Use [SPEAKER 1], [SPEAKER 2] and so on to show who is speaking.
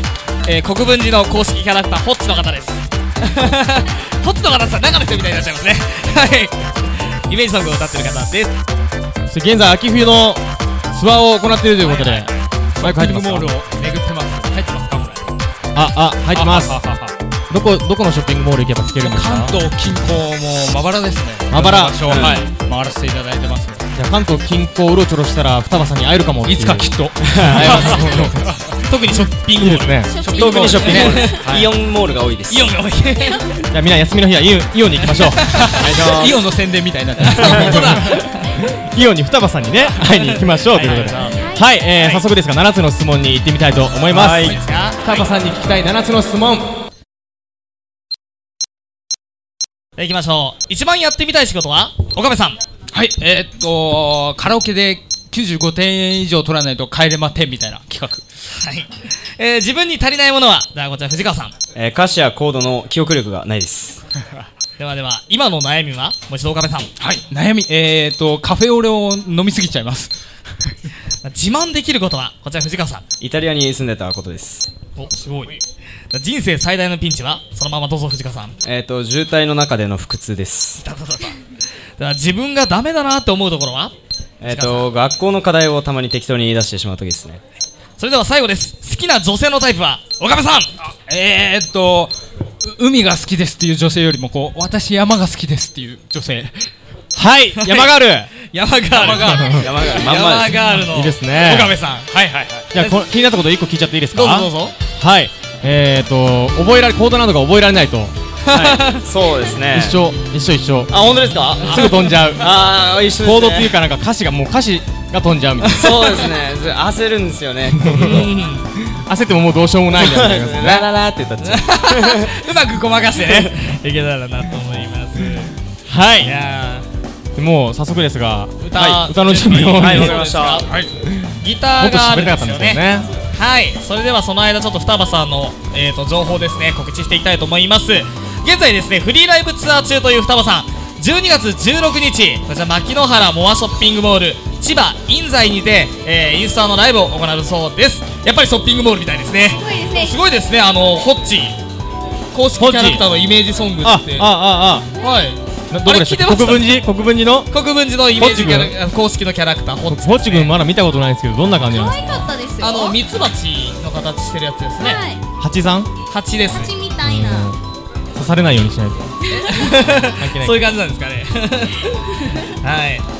[SPEAKER 1] えー、国分寺の公式キャラクターホッチの方ですホッチの方さ中の人みたいになっちゃいますねはいイメージソングを歌ってる方です
[SPEAKER 2] そして現在秋冬のツアーを行っているということで、
[SPEAKER 1] はいは
[SPEAKER 2] マイク入ってます
[SPEAKER 3] モール
[SPEAKER 2] か
[SPEAKER 3] を巡ってます入ってますかこ
[SPEAKER 2] あ、あ、入
[SPEAKER 3] れ
[SPEAKER 2] ってます
[SPEAKER 3] あははは
[SPEAKER 2] どこ、どこのショッピングモール行けば聞けるんですか
[SPEAKER 3] 関東近郊もまばらですね
[SPEAKER 2] まばら
[SPEAKER 3] 場所は
[SPEAKER 2] うん
[SPEAKER 3] はい回らせていただいてますね
[SPEAKER 2] じゃあ関東近郊うろちょろしたら双葉さんに会えるかもってう
[SPEAKER 3] いつかきっ と
[SPEAKER 2] 会えます
[SPEAKER 1] 特 にショッピング
[SPEAKER 2] いいですね
[SPEAKER 4] ショッピング
[SPEAKER 5] 特にショッピングモール
[SPEAKER 3] はい
[SPEAKER 5] イオンモールが多いです
[SPEAKER 1] イオンが多い
[SPEAKER 2] じゃあみんな休みの日はイオンイオンに行きましょう
[SPEAKER 3] イオンの宣伝みたいになってる
[SPEAKER 1] 本当だ
[SPEAKER 2] イオンに双葉さんにね会いに行きましょうということではい、えー早速ですが7つの質問に行ってみたいと思います、
[SPEAKER 5] はい
[SPEAKER 2] 双葉さんに聞きたい7つの質問
[SPEAKER 1] 行きましょう。一番やってみたい仕事は岡部さん。
[SPEAKER 3] はい、えーっと、カラオケで95点以上取らないと帰れま点みたいな企画。
[SPEAKER 1] はい。えー、自分に足りないものはではこちら藤川さん。
[SPEAKER 5] えー歌詞やコードの記憶力がないです。
[SPEAKER 1] ではでは、今の悩みはもう一度岡部さん。
[SPEAKER 3] はい、悩み、えーっと、カフェオレを飲みすぎちゃいます。
[SPEAKER 1] 自慢できることはこちら藤川さん。
[SPEAKER 5] イタリアに住んでたことです。
[SPEAKER 1] お、すごい。人生最大のピンチはそのままどうぞ藤川さ ん。
[SPEAKER 5] えっ、と、渋滞の中での腹痛です。
[SPEAKER 1] だだだだ。では自分がダメだなって思うところは
[SPEAKER 5] えっ、と、学校の課題をたまに適当に言い出してしまうときですね。
[SPEAKER 1] それでは最後です。好きな女性のタイプは岡部さん。
[SPEAKER 3] えーっと、う海が好きですっていう女性よりも、こう、私山が好きですっていう女性。
[SPEAKER 2] はい山ガール
[SPEAKER 1] 山ガール。山ガール。
[SPEAKER 5] 山が、まんま
[SPEAKER 1] 山
[SPEAKER 5] です。
[SPEAKER 1] ガールの
[SPEAKER 2] いいですね
[SPEAKER 1] 岡部さん。はいはいはい。
[SPEAKER 2] じゃあこ気になったこと1個聞いちゃっていいですか
[SPEAKER 1] どうぞどうぞ。
[SPEAKER 2] はいえーと覚えられコードなどが覚えられないと
[SPEAKER 5] はい、そうですね。
[SPEAKER 2] 一緒一緒一緒
[SPEAKER 1] あ、本当ですか
[SPEAKER 2] すぐ飛ん じゃう
[SPEAKER 5] ああ、一緒です、ね。
[SPEAKER 2] コードっていうかなんか歌詞がもう歌詞が飛んじゃうみ たいな
[SPEAKER 5] そうですね。それ焦るんですよね。
[SPEAKER 2] 焦ってももうどうしようもないみたいなね
[SPEAKER 5] ラララって歌っちゃう。
[SPEAKER 1] うまくごまか してね、いけたらなと思います。い
[SPEAKER 2] はい
[SPEAKER 1] や
[SPEAKER 2] もう早速ですが
[SPEAKER 1] ー、歌、
[SPEAKER 2] はい歌の準備を
[SPEAKER 1] はい、わか
[SPEAKER 2] もっと
[SPEAKER 1] りました。はい、ギターがあ
[SPEAKER 2] 喋
[SPEAKER 1] る
[SPEAKER 2] り
[SPEAKER 1] ん
[SPEAKER 2] たか
[SPEAKER 1] で
[SPEAKER 2] った
[SPEAKER 1] す
[SPEAKER 2] んで
[SPEAKER 1] よ
[SPEAKER 2] すけど
[SPEAKER 1] ね。
[SPEAKER 2] ね
[SPEAKER 1] はい、それではその間ちょっと双葉さんの、えー、と情報ですね告知していきたいと思います現在ですねフリーライブツアー中という双葉さん12月16日こちら牧之原モアショッピングモール千葉印西にて、えーインスタのライブを行うそうですやっぱりショッピングモールみたいですね
[SPEAKER 4] ごいですね
[SPEAKER 1] すごいですねあのホッチ公式キャラクターのイメージソング
[SPEAKER 2] あ
[SPEAKER 1] って
[SPEAKER 2] ああ
[SPEAKER 1] はい
[SPEAKER 2] あなどこでし
[SPEAKER 1] 聞い
[SPEAKER 2] た
[SPEAKER 1] て
[SPEAKER 2] っ
[SPEAKER 1] ま
[SPEAKER 2] け
[SPEAKER 1] した
[SPEAKER 2] 国分寺国分寺の
[SPEAKER 1] 国分寺のイメージキャラ公式のキャラクターホッチ
[SPEAKER 2] ホッチ君まだ見たことないんですけどどんな感じなん
[SPEAKER 4] 可
[SPEAKER 2] です
[SPEAKER 4] 愛かったですよ
[SPEAKER 1] あのミツバチの形してるやつですね、
[SPEAKER 4] はい
[SPEAKER 2] か八三
[SPEAKER 1] 蜂ですね
[SPEAKER 4] 蜂みたいな
[SPEAKER 2] 刺されないようにしないとない
[SPEAKER 1] そういう感じなんです かねはい